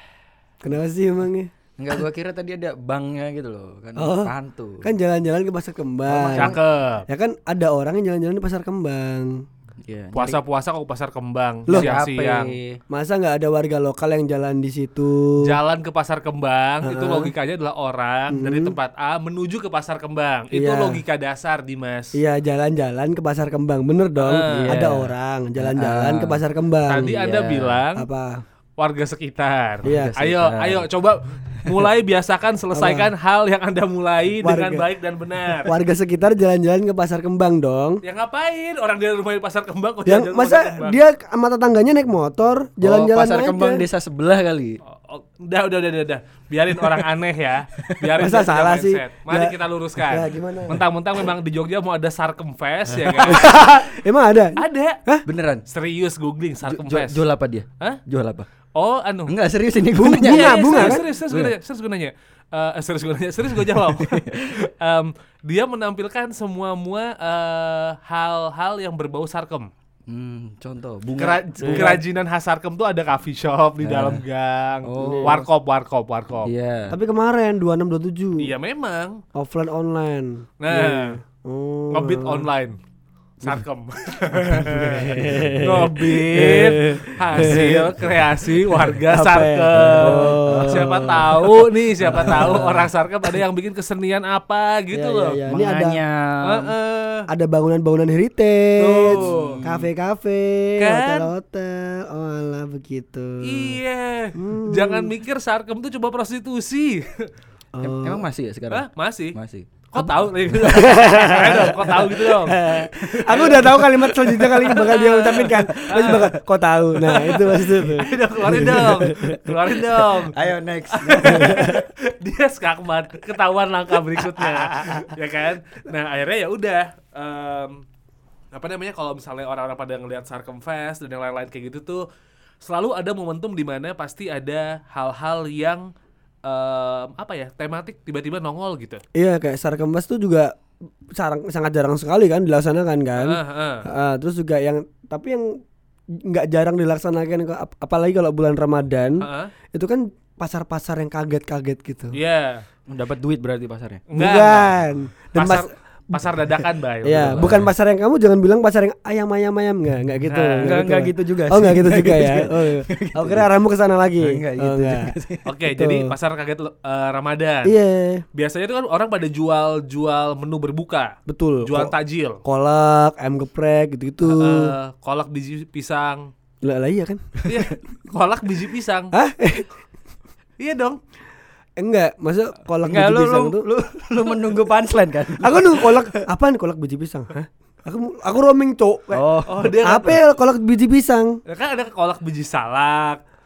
Kenapa sih emangnya? Enggak gua kira tadi ada banknya gitu loh kan Oh. pantu. Kan jalan-jalan ke pasar kembang. Cakep. Ya kan ada orang yang jalan-jalan di pasar kembang. Iya. Puasa-puasa kok ke pasar kembang Loh, siang-siang. Masa nggak ada warga lokal yang jalan di situ? Jalan ke pasar kembang itu Heeh. logikanya adalah orang dari tempat A menuju ke pasar kembang. Itu Iya. logika dasar Dimas. Iya jalan-jalan ke pasar kembang bener dong. Eh. Ada Iya. orang jalan-jalan Ah. ke pasar kembang. Tadi Anda Iya. bilang apa? warga sekitar. Iya. Ayo, sekitar. ayo coba mulai biasakan selesaikan hal yang Anda mulai dengan Warga. baik dan benar. Warga sekitar jalan-jalan ke pasar kembang dong. Ya ngapain orang dari rumah di pasar kembang kok Yang pasar masa kembang? dia sama tetangganya naik motor jalan-jalan oh, pasar aja. kembang desa sebelah kali. Oh, oh, udah, udah, udah, udah, udah. Biarin orang aneh ya. Biarin Masa salah sih? mindset. Mari Ya- kita luruskan. ya gimana? Mentang-mentang memang di Jogja mau ada Sarkemfest ya kan? Emang ada? ada. Beneran. Serius googling Jo- Sarkemfest. jual apa dia? Hah? Jual apa? Oh, anu. Enggak serius ini Bunga, bunga, Iya, iya, bunga, serius, kan? serius, serius, gue nanya, serius gue nanya. Eh, serius gue nanya, serius gue jawab. Em, dia menampilkan semua mua eh, hal-hal yang berbau sarkem. Hmm, contoh bunga. Kera- kerajinan khas sarkem tuh ada coffee shop di dalam gang, Oh. warkop, warkop, warkop. Iya. Tapi kemarin 2627 Iya memang. offline online. Nah, Oh. ngebit online. Sarkem. ngebit hasil kreasi warga ya? Sarkem. Oh. Siapa tahu nih, siapa tahu orang Sarkem ada yang bikin kesenian apa gitu Iya, loh. iya, iya. Ini ada Makanya Heeh. ada bangunan-bangunan heritage, kafe-kafe, Kan? hotel-hotel. Oh alah begitu. Iya, Hmm. jangan mikir Sarkem tuh coba prostitusi. em- emang masih ya sekarang? Hah? Masih? Masih. Kok tahu? Dong, Kok tahu gitu dong? Aku udah tahu kalimat selanjutnya kali ini bakal dia ucapin kan. Terus bakal kok tahu. Nah, itu maksudnya tuh. Ayo dong, keluarin dong, keluarin dong. Ayo next. dia skakmat ketahuan langkah berikutnya ya kan nah akhirnya ya udah em, apa namanya kalau misalnya orang-orang pada ngelihat Sarkemfest dan yang lain-lain kayak gitu tuh selalu ada momentum di mana pasti ada hal-hal yang em, apa ya tematik tiba-tiba nongol gitu Iya, kayak Sarkembas tuh juga sarang, sangat jarang sekali kan dilaksanakan kan. Ah, ah. Ah, terus juga yang tapi yang nggak jarang dilaksanakan ap- apalagi kalau bulan Ramadan Ah, ah. itu kan pasar-pasar yang kaget-kaget gitu. Iya Dapat duit berarti pasarnya. enggak Bukan. Dan pasar pas pasar dadakan bay ya, bukan pasar yang kamu jangan bilang pasar yang ayam ayam ayam nggak nggak gitu. Nah, Enggak enggak gitu juga Oh nggak gitu juga gitu ya. juga. Oh, iya. Aku kira arahmu ke sana lagi. Enggak Oh, gitu enggak. juga sih. oke Gitu. jadi pasar kaget eh, Ramadan Iya, biasanya itu kan orang pada jual-jual menu berbuka betul. jual Ko- tajil kolak, ayam geprek gitu-gitu. Eh, kolak biji pisang. Lah lah iya kan? Iya, kolak biji pisang. Hah? Iya dong. Enggak, masa kolak Enggak biji lu pisang lu, tuh? lu lu menunggu punchline kan? Aku nunggu kolak apaan kolak biji pisang? Hah? Aku aku roaming cok. Oh. Oh, dia Apa ya kolak biji pisang? tahu. Kan ada kolak biji salak.